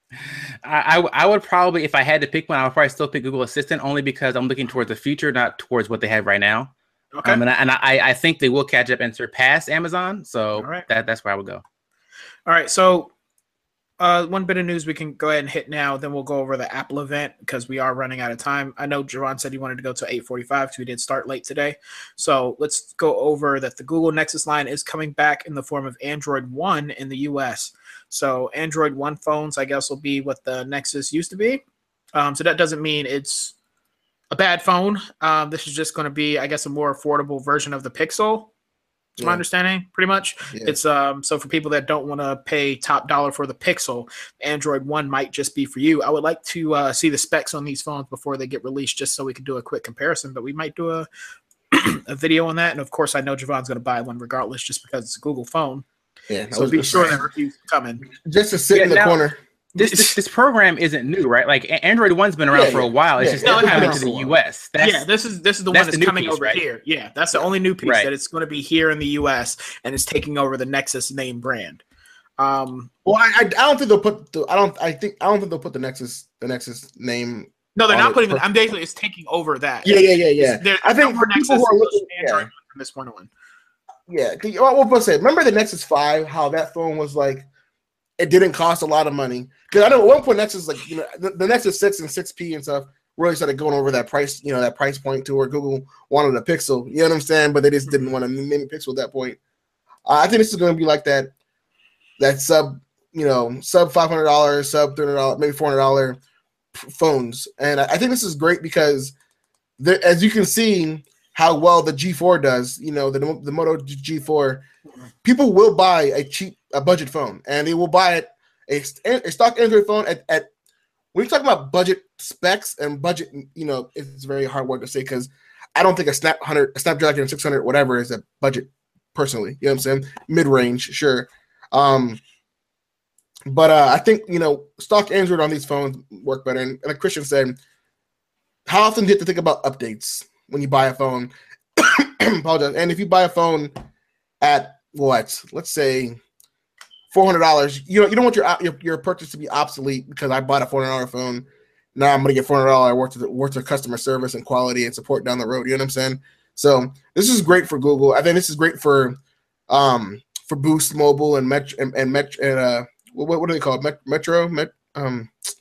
I, I I would probably if I had to pick one, I would probably still pick Google Assistant only because I'm looking towards the future, not towards what they have right now. Okay. Um, and I, and I, I think they will catch up and surpass Amazon. So All right. that that's where I would go. All right, so uh, one bit of news we can go ahead and hit now. Then we'll go over the Apple event because we are running out of time. I know Jerron said he wanted to go to eight forty-five because we did start late today. So let's go over that. The Google Nexus line is coming back in the form of Android One in the U.S. So Android One phones, I guess, will be what the Nexus used to be. Um, so that doesn't mean it's a bad phone. Um, this is just going to be, I guess, a more affordable version of the Pixel. To my understanding, pretty much. Yeah. It's um so for people that don't want to pay top dollar for the Pixel, Android One might just be for you. I would like to uh, see the specs on these phones before they get released, just so we can do a quick comparison. But we might do a a video on that. And of course, I know Javon's going to buy one regardless, just because it's a Google phone. Yeah, So be sure that review's coming. just to sit Yeah, in the now- corner. This, this this program isn't new, right? Like Android One's been around Yeah, for a yeah, while. It's yeah, just yeah, not it's coming to the. US. That's yeah, this is this is the that's one the that's new coming piece, over right? here. Yeah, that's the only new piece Right. that it's going to be here in the U.S. and it's taking over the Nexus name brand. Um, Well, I, I, I don't think they'll put. The, I don't. I think I don't think they'll put the Nexus the Nexus name. no, they're On not putting. for- I'm basically it's taking over that. Yeah, yeah, yeah, yeah. There- I think no for more people who are Nexus, looking, it's Android yeah, from this point on. yeah. 'cause What what was it? Remember the Nexus Five? How that phone was like, it didn't cost a lot of money. Because I know at one point Nexus like you know the, the Nexus Six and Six P and stuff really started going over that price, you know, that price point to where Google wanted a Pixel. You know what I'm saying? But they just didn't want to name Pixel at that point. Uh, I think this is going to be like that. That sub, you know, sub five hundred dollars, sub three hundred dollars, maybe four hundred dollar phones, and I I think this is great because, there, as you can see, how well the G4 does. You know, the the Moto G4, people will buy a cheap, a budget phone, and they will buy it a, a stock Android phone at, at when you talk about budget specs and budget, you know, it's very hard work to say because I don't think a Snap hundred, a Snapdragon six hundred, whatever, is a budget. Personally, you know what I'm saying? Mid range, sure. Um, but uh, I think you know stock Android on these phones work better. And, and like Christian said, how often do you have to think about updates when you buy a phone? Apologize. And if you buy a phone at what, let's say, four hundred dollars, you know you don't want your, your your purchase to be obsolete because I bought a four hundred dollar phone. Now I'm gonna get four hundred dollar worth of worth of customer service and quality and support down the road. You know what I'm saying? So this is great for Google. I think this is great for um for Boost Mobile and Metro and, and Metro and uh what, what do they called? Met, Metro Met um